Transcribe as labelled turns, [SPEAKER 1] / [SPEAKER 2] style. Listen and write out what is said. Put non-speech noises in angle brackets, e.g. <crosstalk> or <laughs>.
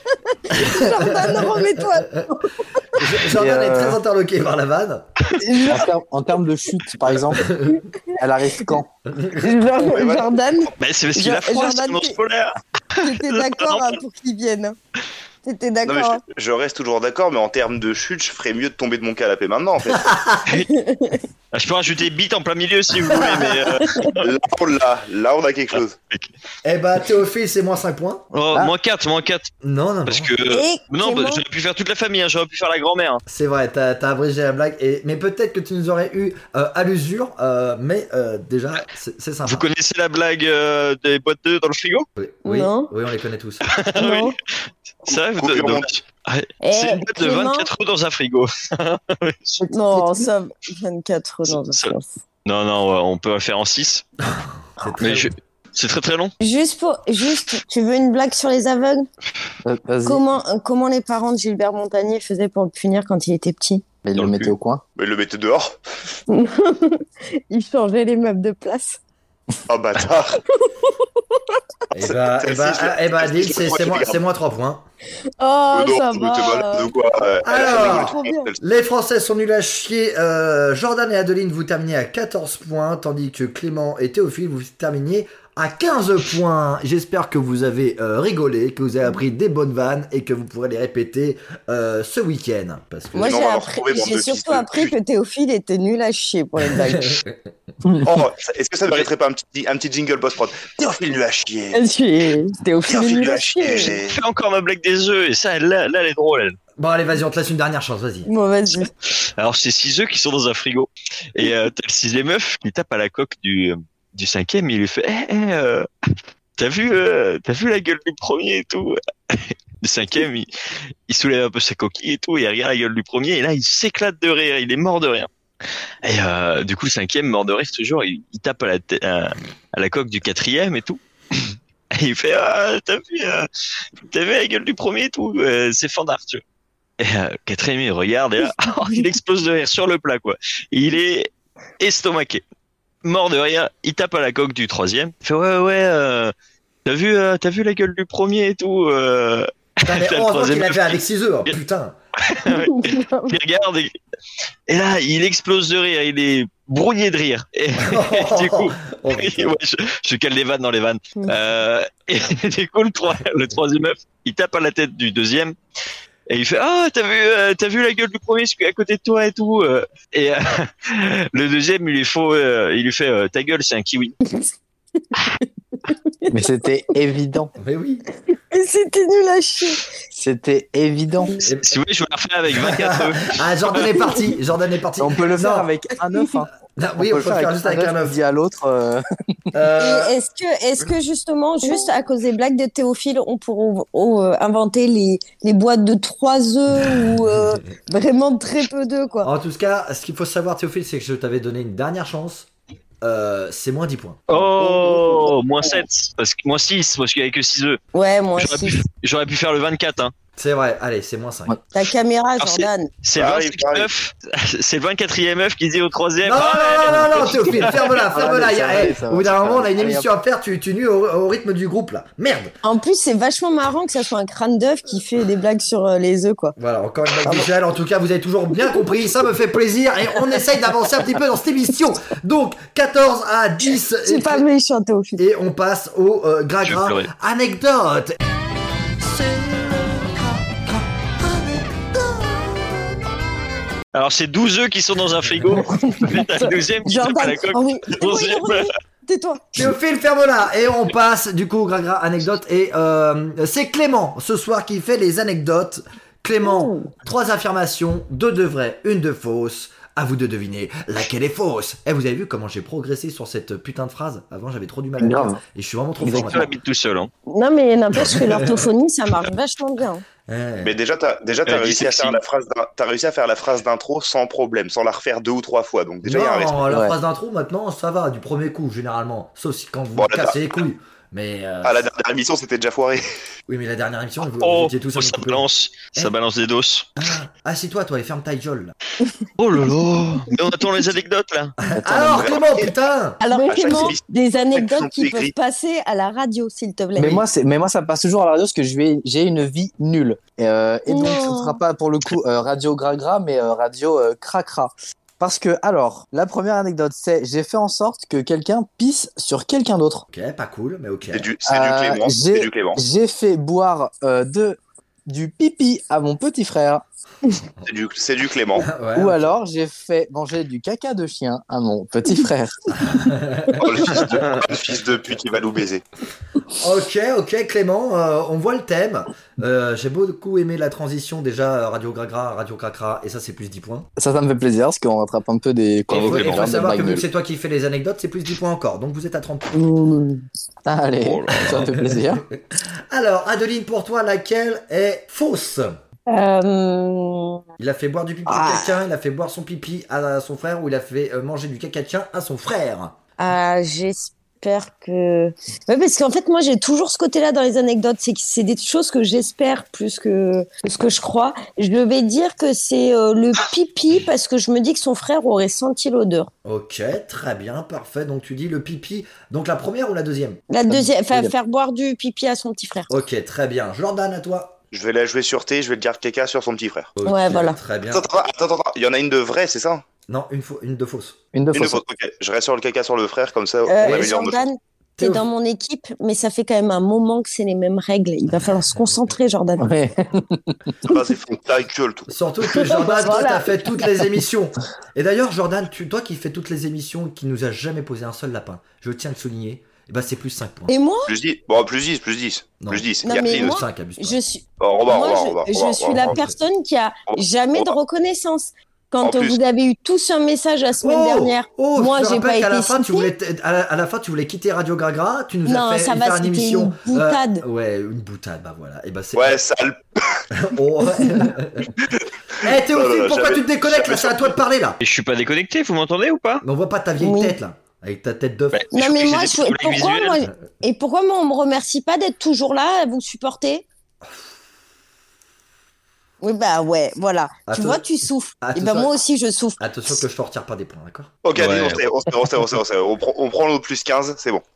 [SPEAKER 1] Jordan, remets-toi.
[SPEAKER 2] J- Jordan
[SPEAKER 3] Et,
[SPEAKER 2] est
[SPEAKER 3] euh,
[SPEAKER 2] très interloqué par la vanne.
[SPEAKER 3] En, termes- en termes de chute, par exemple, elle arrive quand
[SPEAKER 4] Ouais, ouais.
[SPEAKER 1] Jordan,
[SPEAKER 5] Mais c'est parce qu'il a
[SPEAKER 1] Jo-
[SPEAKER 5] froid,
[SPEAKER 1] Jordan
[SPEAKER 5] c'est un ours
[SPEAKER 1] qui-
[SPEAKER 5] polaire.
[SPEAKER 1] t'étais d'accord hein, pour qu'il vienne. T'étais
[SPEAKER 4] Non, mais je,
[SPEAKER 1] d'accord. hein.
[SPEAKER 4] je reste toujours d'accord, mais en termes de chute, je ferais mieux de tomber de mon canapé maintenant, en fait.
[SPEAKER 5] Ah, je peux rajouter bite en plein milieu si vous voulez, mais
[SPEAKER 1] <laughs>
[SPEAKER 5] euh,
[SPEAKER 4] là, on l'a. là, on a quelque chose.
[SPEAKER 2] Eh bah Théophile, c'est moins 5 points.
[SPEAKER 5] oh,
[SPEAKER 3] Ah.
[SPEAKER 5] moins 4, moins 4
[SPEAKER 2] Non, non, non.
[SPEAKER 5] parce que
[SPEAKER 1] Et
[SPEAKER 5] non, bah,
[SPEAKER 1] Clément,
[SPEAKER 5] j'aurais pu faire toute la famille, hein, j'aurais pu faire la grand-mère. hein.
[SPEAKER 2] C'est vrai, t'as t'as abrégé la blague, et... mais peut-être que tu nous aurais eu euh, à l'usure, euh, mais euh, déjà, c'est c'est sympa.
[SPEAKER 5] Vous connaissez la blague euh, des boîtes d'œufs dans le frigo
[SPEAKER 2] Oui, oui,
[SPEAKER 1] Non.
[SPEAKER 2] oui, on les connaît tous.
[SPEAKER 1] non.
[SPEAKER 5] Ça, vous
[SPEAKER 4] Coupure
[SPEAKER 5] donc,
[SPEAKER 4] mondiale.
[SPEAKER 1] Eh,
[SPEAKER 5] c'est une boîte de
[SPEAKER 1] Clément,
[SPEAKER 5] 24 œufs dans un frigo. <laughs>
[SPEAKER 1] Non, ça, 24 dans un
[SPEAKER 5] Ça-
[SPEAKER 1] sens.
[SPEAKER 5] Non, non, ouais, on peut la faire en 6.
[SPEAKER 2] C'est très
[SPEAKER 5] Mais je- c'est très très long.
[SPEAKER 1] Juste pour, juste, tu veux une blague sur les aveugles
[SPEAKER 3] Euh, Vas-y,
[SPEAKER 1] Comment, euh, comment les parents de Gilbert Montagnier faisaient pour le punir quand il était petit
[SPEAKER 3] mais il
[SPEAKER 5] Dans
[SPEAKER 3] le
[SPEAKER 5] le
[SPEAKER 3] mettait
[SPEAKER 5] cul.
[SPEAKER 3] au coin.
[SPEAKER 4] Mais le mettez dehors.
[SPEAKER 1] Ils changeaient les meubles de place.
[SPEAKER 4] Oh, bâtard.
[SPEAKER 2] Eh bah, eh bah,
[SPEAKER 4] Celle-ci, je-
[SPEAKER 2] ah, eh bah,
[SPEAKER 4] celle-ci,
[SPEAKER 2] Adil,
[SPEAKER 4] je
[SPEAKER 2] c'est
[SPEAKER 4] crois
[SPEAKER 2] c'est
[SPEAKER 4] que
[SPEAKER 2] moins,
[SPEAKER 4] je l'ai
[SPEAKER 2] c'est moins 3 points.
[SPEAKER 1] Oh,
[SPEAKER 5] Euh,
[SPEAKER 4] non,
[SPEAKER 1] ça
[SPEAKER 4] mais
[SPEAKER 1] va. Ah,
[SPEAKER 4] t'es malade ou quoi Euh, elle a
[SPEAKER 2] Alors,
[SPEAKER 4] rigolé tout le
[SPEAKER 1] trop
[SPEAKER 4] temps,
[SPEAKER 1] bien.
[SPEAKER 2] Les Français sont nuls à chier. Euh, Jordan et Adeline, vous terminez à 14 points, tandis que Clément et Théophile, vous terminez à 15 points. J'espère que vous avez euh, rigolé, que vous avez appris des bonnes vannes et que vous pourrez les répéter euh, ce week-end. Parce que...
[SPEAKER 1] Moi,
[SPEAKER 4] Sinon, on
[SPEAKER 1] j'ai
[SPEAKER 4] va leur
[SPEAKER 1] appris-
[SPEAKER 4] trouver, bande de
[SPEAKER 1] j'ai
[SPEAKER 4] fils
[SPEAKER 1] surtout
[SPEAKER 4] de
[SPEAKER 1] appris
[SPEAKER 4] pute.
[SPEAKER 1] que Théophile était nul à chier pour les <laughs> blagues.
[SPEAKER 4] Oh, ça- est-ce que ça ne mériterait pas un petit, un petit jingle post-prod Théophile lui a chier.
[SPEAKER 1] Théophile est
[SPEAKER 4] Théophile
[SPEAKER 1] nul
[SPEAKER 4] lui
[SPEAKER 1] à
[SPEAKER 4] a
[SPEAKER 1] chier.
[SPEAKER 4] chier. j'ai-
[SPEAKER 5] Fais encore ma blague des œufs et ça, là, là elle est drôle. elle.
[SPEAKER 2] bon, allez, vas-y, on te laisse une dernière chance,
[SPEAKER 1] <laughs>
[SPEAKER 2] vas-y.
[SPEAKER 1] Bon, vas-y.
[SPEAKER 5] Alors, c'est six œufs qui sont dans un frigo. Et euh, t'as le sixième œuf qui tape à la coque du, du cinquième. Il lui fait Eh, eh, euh, T'as vu, euh, t'as vu la gueule du premier et tout <laughs> Le cinquième, il, il soulève un peu sa coquille et tout. Il regarde la gueule du premier. Et là, il s'éclate de rire. Il est mort de rire. Et euh, du coup, le cinquième, mort de rire toujours, il, il tape à la, tête- à, à la coque du quatrième et tout. <laughs> Et il fait Ah, t'as vu, euh, t'as vu la gueule du premier et tout euh, C'est fandard, tu vois. Et euh, quatrième, il regarde et là, Oh, il explose de rire sur le plat, quoi. Il est estomaqué. Mort de rire, il tape à la coque du troisième. Il fait ouais, ouais, euh, t'as vu, euh, t'as vu la gueule du premier et tout. euh.
[SPEAKER 2] Putain, mais
[SPEAKER 5] Putain, le
[SPEAKER 2] heureusement
[SPEAKER 5] troisième
[SPEAKER 2] qu'il a
[SPEAKER 5] œuf.
[SPEAKER 2] fait avec 6 œufs, hein, putain.
[SPEAKER 5] il regarde et... et là, il explose de rire. Il est brouillé de rire. Et du coup,
[SPEAKER 2] <laughs> Oh,
[SPEAKER 5] <laughs> ouais,
[SPEAKER 2] putain.
[SPEAKER 5] je, je cale les vannes dans les vannes.
[SPEAKER 2] Mm.
[SPEAKER 5] <laughs> Euh, et du coup, le, troi- le troisième œuf, il tape à la tête du deuxième. Et il fait ah t'as vu euh, t'as vu la gueule du premier celui à côté de toi et tout euh. et euh, <laughs> le deuxième il lui faut euh, il lui fait euh, ta gueule c'est un kiwi
[SPEAKER 3] Mais c'était évident.
[SPEAKER 2] Mais oui.
[SPEAKER 1] Mais c'était nul à chier.
[SPEAKER 3] C'était évident.
[SPEAKER 5] si si vous voulez je vais la refaire avec 24 œufs
[SPEAKER 2] Ah, Jordan est parti. Jordan est parti.
[SPEAKER 3] On peut le
[SPEAKER 2] Non.
[SPEAKER 3] faire avec un œuf. Hein.
[SPEAKER 2] Non, oui, on peut le faire juste avec un
[SPEAKER 3] On
[SPEAKER 2] œuf.
[SPEAKER 3] dit à l'autre. euh,
[SPEAKER 2] Euh,
[SPEAKER 1] Et Est-ce que, est-ce que justement, juste à cause des blagues de Théophile, on pourrait on, euh, inventer les, les boîtes de 3 œufs ou euh, vraiment très peu d'œufs, quoi
[SPEAKER 2] En tout cas, ce qu'il faut savoir, Théophile, c'est que je t'avais donné une dernière chance. Euh, c'est moins 10 points.
[SPEAKER 5] oh moins 7 parce que moins 6 parce qu'il y avait que 6 œufs
[SPEAKER 1] Ouais, moi
[SPEAKER 5] J'aurais
[SPEAKER 1] aussi.
[SPEAKER 5] pu- j'aurais pu faire le 24 hein
[SPEAKER 2] C'est vrai, allez, c'est moins 5.
[SPEAKER 3] Ouais.
[SPEAKER 1] Ta caméra,
[SPEAKER 5] Alors, c'est-
[SPEAKER 1] Jordan.
[SPEAKER 5] c'est le
[SPEAKER 4] Ça arrive,
[SPEAKER 5] 25
[SPEAKER 4] ça arrive.
[SPEAKER 5] œuf <laughs> c'est le 24e œuf qui dit au troisième ah,
[SPEAKER 2] Non, non, non, non, non, non,
[SPEAKER 3] <laughs>
[SPEAKER 2] Théophile, ferme-la, ferme-la.
[SPEAKER 3] Ah,
[SPEAKER 2] il y a-
[SPEAKER 3] ça va,
[SPEAKER 2] eh,
[SPEAKER 3] ça va,
[SPEAKER 2] Au bout d'un
[SPEAKER 3] ça va.
[SPEAKER 2] moment, on a une
[SPEAKER 3] Allez,
[SPEAKER 2] émission à faire, tu, tu nues au, au rythme du groupe là. Merde
[SPEAKER 1] En plus, c'est vachement marrant que ça soit un crâne d'œuf qui fait des blagues sur euh, les œufs, quoi.
[SPEAKER 2] Voilà, encore une blague visuelle. En tout cas, vous avez toujours bien compris, ça me fait plaisir et on essaye d'avancer un petit peu dans cette émission. Donc, 14 à 10.
[SPEAKER 1] C'est
[SPEAKER 2] et-
[SPEAKER 1] pas méchant, Théophile.
[SPEAKER 2] Et on passe au euh, gras
[SPEAKER 5] Je vais
[SPEAKER 2] gras
[SPEAKER 5] pleurer.
[SPEAKER 2] anecdote.
[SPEAKER 5] alors c'est 12 œufs qui sont dans un frigo
[SPEAKER 2] <laughs>
[SPEAKER 5] mais t'as le deuxième qui tape à
[SPEAKER 1] Jordan,
[SPEAKER 5] la coque
[SPEAKER 1] oh oui. Tais-toi,
[SPEAKER 5] Deuxième.
[SPEAKER 1] Jordan, tais-toi.
[SPEAKER 2] Théophile, ferme-la Et on passe du coup au gras gras anecdote. Et euh, c'est Clément ce soir qui fait les anecdotes.
[SPEAKER 3] Oh.
[SPEAKER 2] Clément, trois affirmations, deux de vraies, une de fausse. À vous de deviner laquelle est fausse. Eh, vous avez vu comment j'ai progressé sur cette putain de phrase Avant, j'avais trop du mal à la
[SPEAKER 3] Grave.
[SPEAKER 2] dire. Et je suis vraiment trop fort
[SPEAKER 3] Exactement.
[SPEAKER 5] tu
[SPEAKER 2] maintenant.
[SPEAKER 5] l'habites tout seul hein
[SPEAKER 1] Non, mais n'empêche que l'orthophonie, ça marche vachement bien.
[SPEAKER 2] Eh.
[SPEAKER 4] Mais déjà, t'as déjà t'as
[SPEAKER 5] Euh,
[SPEAKER 4] réussi à
[SPEAKER 5] dyslexie.
[SPEAKER 4] faire la phrase d'in- t'as réussi à faire la phrase d'intro sans problème, sans la refaire deux ou trois fois. Donc déjà, il y a un respect.
[SPEAKER 2] Eh. non, la
[SPEAKER 3] Ouais.
[SPEAKER 2] phrase d'intro, maintenant, ça va, du premier coup, généralement. Sauf si quand vous
[SPEAKER 4] Bon,
[SPEAKER 2] vous
[SPEAKER 4] là,
[SPEAKER 2] cassez les couilles. Mais euh,
[SPEAKER 4] À la dernière émission, c'était déjà foiré.
[SPEAKER 2] oui, mais la dernière émission, vous, vous
[SPEAKER 5] oh
[SPEAKER 2] étiez tous
[SPEAKER 5] oh,
[SPEAKER 2] à me
[SPEAKER 5] ça
[SPEAKER 2] couper.
[SPEAKER 5] balance ça
[SPEAKER 2] Eh.
[SPEAKER 5] balance des doses
[SPEAKER 2] Assis-toi, Ah, toi, et ferme ta gueule. là.
[SPEAKER 5] oh là là mais on attend les anecdotes là
[SPEAKER 2] Alors, Clément, putain
[SPEAKER 1] Alors,
[SPEAKER 4] Mais
[SPEAKER 1] Clément,
[SPEAKER 4] c'est-
[SPEAKER 1] des anecdotes qui
[SPEAKER 4] c'est
[SPEAKER 1] peuvent
[SPEAKER 4] gris.
[SPEAKER 1] passer à la radio, s'il te plaît.
[SPEAKER 3] Mais moi, c'est, mais moi, ça passe toujours à la radio parce que je vais, j'ai une vie nulle. Et, euh, et donc,
[SPEAKER 1] Non.
[SPEAKER 3] ce ne sera pas pour le coup euh, radio gras-gras, mais euh, radio euh, cracra. Parce que, alors, la première anecdote, c'est j'ai fait en sorte que quelqu'un pisse sur quelqu'un d'autre.
[SPEAKER 2] Ok, pas cool, mais ok.
[SPEAKER 4] C'est du, c'est
[SPEAKER 1] Ah,
[SPEAKER 4] du
[SPEAKER 3] Euh,
[SPEAKER 4] Clément.
[SPEAKER 3] j'ai-
[SPEAKER 4] C'est du Clément.
[SPEAKER 3] J'ai fait boire euh, de, du pipi à mon petit frère.
[SPEAKER 4] C'est du, c'est du Clément.
[SPEAKER 2] <laughs> Ouais.
[SPEAKER 3] Ou alors, j'ai fait manger du caca de chien à mon
[SPEAKER 2] <laughs>
[SPEAKER 3] petit frère.
[SPEAKER 4] Oh, le fils de, le fils de pute, il va nous baiser.
[SPEAKER 2] Ok, ok, Clément, euh, on voit le thème. Euh, J'ai beaucoup aimé la transition déjà, euh, Radio Gragra, Radio Cracra, et ça, c'est plus 10 points.
[SPEAKER 3] Ça, ça me fait plaisir parce qu'on rattrape un peu des.
[SPEAKER 2] Et il
[SPEAKER 5] Bravo,
[SPEAKER 2] faut, et
[SPEAKER 5] Clément.
[SPEAKER 2] faut
[SPEAKER 3] Des
[SPEAKER 2] savoir que
[SPEAKER 3] blagues
[SPEAKER 2] vu que
[SPEAKER 3] nulles.
[SPEAKER 2] c'est toi qui fais les anecdotes, c'est plus 10 points encore, donc vous êtes à 30 points.
[SPEAKER 3] Allez,
[SPEAKER 5] Oh là
[SPEAKER 3] ça me fait plaisir.
[SPEAKER 2] Alors, Adeline, pour toi, laquelle est fausse
[SPEAKER 1] Euh,
[SPEAKER 2] Il a fait boire du pipi
[SPEAKER 1] Ah.
[SPEAKER 2] à quelqu'un, il a fait boire son pipi à son frère, ou il a fait euh, manger du caca de chien à son frère.
[SPEAKER 1] ah, j'espère que. Ouais, parce qu'en fait, moi, j'ai toujours ce côté-là dans les anecdotes. C'est que c'est des choses que j'espère plus que que ce que je crois. Je vais dire que c'est euh, le pipi parce que je me dis que son frère aurait senti l'odeur.
[SPEAKER 2] Ok, très bien, parfait. Donc tu dis le pipi. Donc la première ou la deuxième
[SPEAKER 1] La deuxième, enfin,
[SPEAKER 3] deuxième.
[SPEAKER 1] faire boire du pipi à son petit frère.
[SPEAKER 3] Oh,
[SPEAKER 2] Ok, très bien. Jordan, à toi.
[SPEAKER 4] Je vais la jouer sur T, je vais le dire caca sur son petit frère.
[SPEAKER 2] Ok,
[SPEAKER 1] Ouais, voilà.
[SPEAKER 2] Très bien.
[SPEAKER 4] Attends, attends, attends, attends, il y en a une de vraie, c'est ça
[SPEAKER 2] Non, une, faux- une de fausse.
[SPEAKER 3] Une de
[SPEAKER 4] Une de
[SPEAKER 3] fausse.
[SPEAKER 4] fausse, ok. Je reste sur le caca sur le frère, comme ça, on
[SPEAKER 1] Euh,
[SPEAKER 4] améliore notre-
[SPEAKER 1] Jordan, t'es dans mon équipe, mais ça fait quand même un moment que c'est les mêmes règles. Il va falloir se concentrer, Jordan.
[SPEAKER 3] Ouais. <laughs>
[SPEAKER 4] Ça va, c'est fou. Ta gueule, tout.
[SPEAKER 2] Surtout que
[SPEAKER 1] <laughs>
[SPEAKER 2] Jordan, toi,
[SPEAKER 6] Voilà.
[SPEAKER 2] t'as fait toutes les émissions. Et d'ailleurs, Jordan, tu, toi qui fais toutes les émissions, qui nous a jamais posé un seul lapin, je tiens à le souligner, eh ben, c'est plus 5 points.
[SPEAKER 1] Et moi,
[SPEAKER 4] Plus 10. Bon, plus 10, plus 10.
[SPEAKER 2] Non.
[SPEAKER 4] Plus 10.
[SPEAKER 1] Non,
[SPEAKER 4] Il y a
[SPEAKER 1] mais
[SPEAKER 4] Clean.
[SPEAKER 2] Plus
[SPEAKER 1] moi,
[SPEAKER 2] 5, abuse pas.
[SPEAKER 1] je suis,
[SPEAKER 4] Bon, Robin,
[SPEAKER 1] Moi,
[SPEAKER 4] Robin,
[SPEAKER 1] je,
[SPEAKER 4] Robin,
[SPEAKER 1] je
[SPEAKER 4] Robin,
[SPEAKER 1] suis
[SPEAKER 4] Robin,
[SPEAKER 1] la
[SPEAKER 4] Robin.
[SPEAKER 1] personne qui a
[SPEAKER 4] Robin,
[SPEAKER 1] jamais de
[SPEAKER 4] Robin.
[SPEAKER 1] reconnaissance. Quand
[SPEAKER 4] En
[SPEAKER 1] euh,
[SPEAKER 4] plus.
[SPEAKER 1] vous avez eu tous un message la semaine dernière,
[SPEAKER 2] oh,
[SPEAKER 1] moi,
[SPEAKER 2] je te
[SPEAKER 1] j'ai
[SPEAKER 2] rappelle
[SPEAKER 1] pas
[SPEAKER 2] qu'à la
[SPEAKER 1] été
[SPEAKER 2] fin, tu
[SPEAKER 1] citée.
[SPEAKER 2] voulais, t- à, la, à la fin, tu voulais quitter Radio Gragra, tu nous
[SPEAKER 1] Non,
[SPEAKER 2] as fait
[SPEAKER 1] ça va,
[SPEAKER 2] faire une
[SPEAKER 1] c'était
[SPEAKER 2] émission.
[SPEAKER 1] une boutade.
[SPEAKER 2] Euh, ouais, une boutade, bah voilà. Et bah c'est.
[SPEAKER 4] Ouais, sale.
[SPEAKER 2] <laughs> Oh, ouais. Eh,
[SPEAKER 4] Oh là
[SPEAKER 2] Théophile,
[SPEAKER 4] là,
[SPEAKER 2] pourquoi
[SPEAKER 4] j'avais-
[SPEAKER 2] tu te déconnectes là
[SPEAKER 4] j'avais
[SPEAKER 2] C'est à toi de parler là.
[SPEAKER 5] et je suis pas déconnecté vous m'entendez ou pas
[SPEAKER 2] Mais on voit pas ta vieille
[SPEAKER 1] Oui.
[SPEAKER 2] tête là, avec ta tête d'œuf.
[SPEAKER 5] Ouais, Bah, je
[SPEAKER 1] non
[SPEAKER 5] suis
[SPEAKER 1] mais
[SPEAKER 5] obligé
[SPEAKER 1] moi,
[SPEAKER 5] de
[SPEAKER 1] je,
[SPEAKER 5] trouver le
[SPEAKER 1] pourquoi
[SPEAKER 5] visuel.
[SPEAKER 1] moi, et pourquoi moi on me remercie pas d'être toujours là, à vous supporter Oui bah ouais, voilà.
[SPEAKER 2] Attends.
[SPEAKER 1] Tu vois, tu souffres.
[SPEAKER 2] Attends,
[SPEAKER 1] et ben
[SPEAKER 2] ça-
[SPEAKER 1] moi aussi je souffre.
[SPEAKER 2] Ah, Attention que je te retire pas des points, d'accord
[SPEAKER 4] Ok,
[SPEAKER 5] Ouais.
[SPEAKER 4] Adeline, on sait, on sait, on sait, on sait, on sait. On prend, on prend le plus 15, c'est bon.